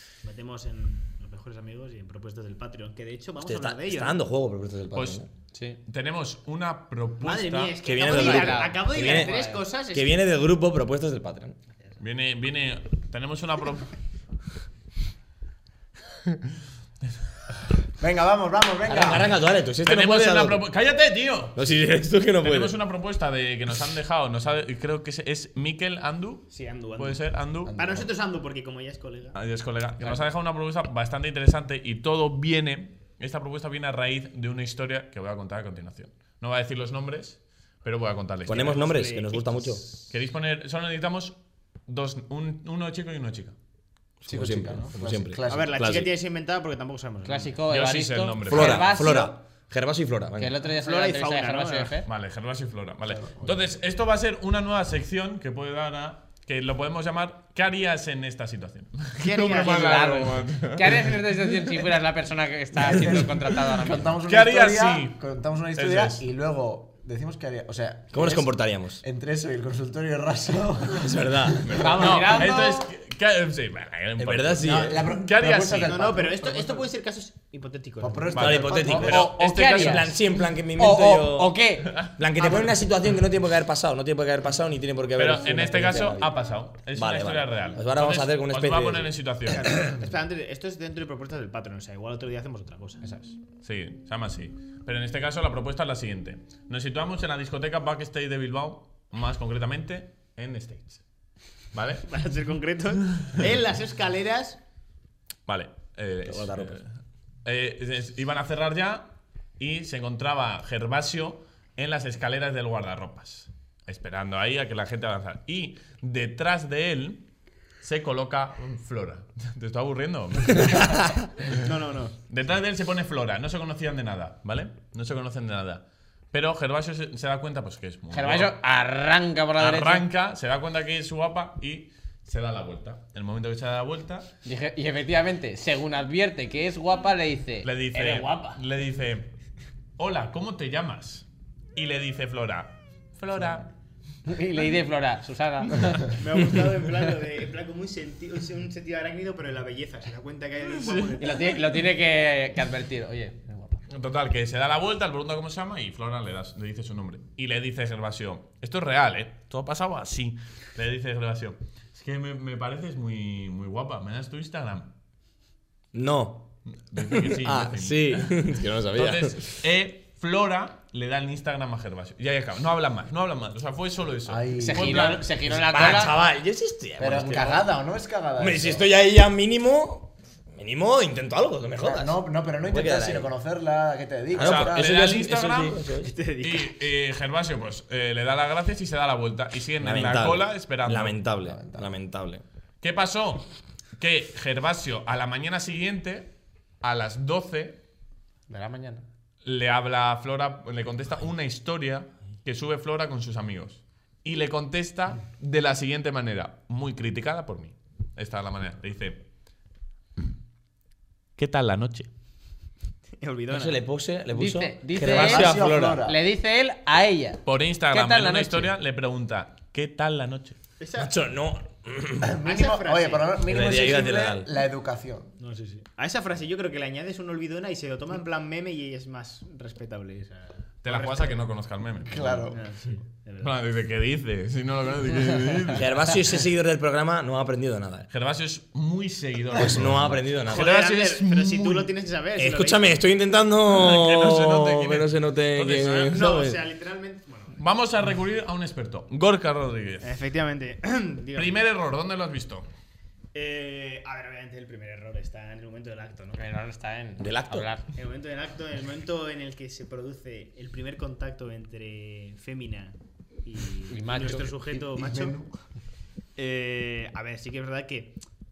metemos en los mejores amigos y en propuestas del Patreon. Que de hecho, vamos Hostia, a hablar está, de ello. ¿eh? está ¿no? dando juego, pero esto es del Pues Patreon. ¿eh? Sí. tenemos una propuesta. Madre mía, es que, Que viene acabo, de del hilar, grupo. acabo de Que hilar viene- tres cosas. es Que viene del grupo Propuestas del Patreon. Viene, viene. Tenemos una pro- Venga, vamos, vamos, Arranca, venga. arranca tú, dale, tú. Si este no tenemos puede, una hazlo tú. propu- ¡Cállate, tío! No, si esto que no puede. Tenemos una propuesta de que nos han dejado. Nos ha- creo que es, es Mikel Andu. Sí, Andu, Andu. Puede ser, Andu. Para nosotros Andu, porque como ya es Ah, colega. Adiós, colega. Que nos ha dejado una propuesta bastante interesante y todo viene. Esta propuesta viene a raíz de una historia que voy a contar a continuación. No voy a decir los nombres, pero voy a contar la historia. Ponemos nombres, que nos gusta mucho. ¿Queréis poner.? Solo necesitamos dos, un- uno chico y una chica. Como siempre, chica, ¿no? como Clasi- siempre. clásico. A ver, la Clásico. chica tienes inventada porque tampoco sabemos. el Yo Clásico, Evaristo. sí sé el nombre. Flora, Gervasio, Flora. Gervasio y Flora, venga. Que el otro día salió Flora la y entrevista de fauna, Gervasio ¿no? F. Vale, Gervasio y Flora. Vale. Entonces, esto va a ser una nueva sección que puede dar a. que lo podemos llamar ¿Qué harías en esta situación? ¿Qué No, pero harías? Sí, más Claro. largo, man. ¿Qué harías en esta situación si fueras la persona que está siendo contratada ahora mismo? Contamos ¿Qué una harías historia, si? contamos una Eso historia es. y luego decimos qué haría. O sea, ¿Cómo nos es- comportaríamos? Entre eso y el consultorio raso. Es verdad. Vamos No, mirando. entonces. ¿qué- qué- sí, vale, En importa. verdad sí. No, ¿eh? la pro- ¿Qué harías propuesta si? del No, no, pato. pero esto, esto puede ser casos hipotéticos. ¿no? Propuesta Vale, del pato. hipotético. Pero o- o este qué caso- harías? En plan, sí, en plan que me O, invento yo. o, o qué? En plan, que te pone una situación que no tiene por qué haber pasado, no tiene por qué haber pasado ni tiene por qué haber. Pero sido en una este experiencia caso de la ha vida. pasado. Es Vale, una historia vale. real. Pues ahora vamos a hacer una Os voy a especie poner de- en situación. Espera, antes, esto es dentro de propuestas del Patreon. O sea, igual otro día hacemos otra cosa. ¿sabes? Sí, se llama así. Pero en este caso la propuesta es la siguiente. Nos situamos en la discoteca Backstage de Bilbao, más concretamente en Stage. ¿Vale? Para ser concretos, en las escaleras Vale. eh, es- guardarropas. eh, eh, es- iban a cerrar ya y se encontraba Gervasio en las escaleras del guardarropas, esperando ahí a que la gente avanzara. Y detrás de él se coloca un Flora. ¿Te está aburriendo? No, no, no. Detrás de él se pone Flora, no se conocían de nada, ¿vale? No se conocen de nada. Pero Gervasio se, se da cuenta, pues que es muy Gervasio guapo. arranca por la derecha. arranca, se da cuenta que es guapa y se da la vuelta. En el momento que se da la vuelta, Y, eje- y efectivamente, según advierte que es guapa, le dice: le dice, Eres guapa. le dice, hola, ¿cómo te llamas? Y le dice Flora, Flora. Y leí de Flora, Susana. Me ha gustado en plan, lo de, en plan con muy sentido, un sentido arácnido, pero en la belleza. Se da cuenta que hay un guapo Y detrás. lo tiene, lo tiene que, que advertir. Oye, es guapa. Total, que se da la vuelta, le pregunta cómo se llama y Flora le, das- le dice su nombre. Y le dice Gervasio, esto es real, ¿eh? Todo ha pasado así. Le dice Gervasio, es que me, me pareces muy, muy guapa, ¿me das tu Instagram? No. Dice que sí. ah, dice, sí. es que no lo sabía. Entonces, eh, Flora le da el Instagram a Gervasio. Y ahí acaba. No hablan más, no hablan más. O sea, fue solo eso. Ay. Se pues Fue en giró, plan, se giró la Va, cola. chaval, yo sí estoy. Pero eh. es cagada o no es cagada. Hombre, eso? si estoy ahí ya mínimo, mínimo intento algo, que me jodas. No, no, pero no Voy a quedar intentar sino ahí. conocerla, a qué te Ah, dedicas. no, O sea, por- tal. le eso da ya el sí, eso Instagram. sí, eso es. Y eh, Gervasio, pues, eh, le da las gracias y se da la vuelta. Y siguen en la Lamentable. cola esperando. Lamentable, lamentable. ¿Qué pasó? Que Gervasio a la mañana siguiente, a las 12, De la mañana. le habla a Flora, le contesta una historia que sube Flora con sus amigos. Y le contesta de la siguiente manera, muy criticada por mí. Esta es la manera. Le dice, ¿qué tal la noche? Olvidona. No sé, le puse, le puso Dice- dice Gervasio a él- Flora. Le dice él a ella. Por Instagram, ¿Qué tal en la una noche? historia, le pregunta, ¿qué tal la noche? Esa- Macho, no. Mínimo- esa frase- oye, por lo menos mínimo Debería ir a exigible lateral. la educación. No, sí, sí. A esa frase yo creo que le añades un olvidona y se lo toma en plan meme y es más respetable. Esa. Te la juegas a que no conozca el meme. Claro. Ah, sí, de verdad. Bueno, dice, ¿qué dice? Si no lo conoce, ¿qué dice? Gervasio, ese seguidor del programa, no ha aprendido nada. eh. Gervasio es muy seguidor. Pues no ha aprendido nada. Joder, Gervasio Ander, es pero si tú muy- lo tienes que saber. Eh, si lo escúchame, estoy intentando Que no se note quién que es. no se note Entonces, quién es, leíste. No, o ¿sabes? sea, literalmente. Bueno, Vamos a recurrir a un experto, Gorka Rodríguez. Eh, efectivamente. dígame. Primer error, ¿dónde lo has visto? Eh, a ver, obviamente el primer error está en el momento del acto, ¿no? Pero ahora está en. Del acto. hablar. El momento del acto, el momento en el que se produce el primer contacto entre fémina y, Y macho. nuestro sujeto macho. Eh, a ver, sí que es verdad que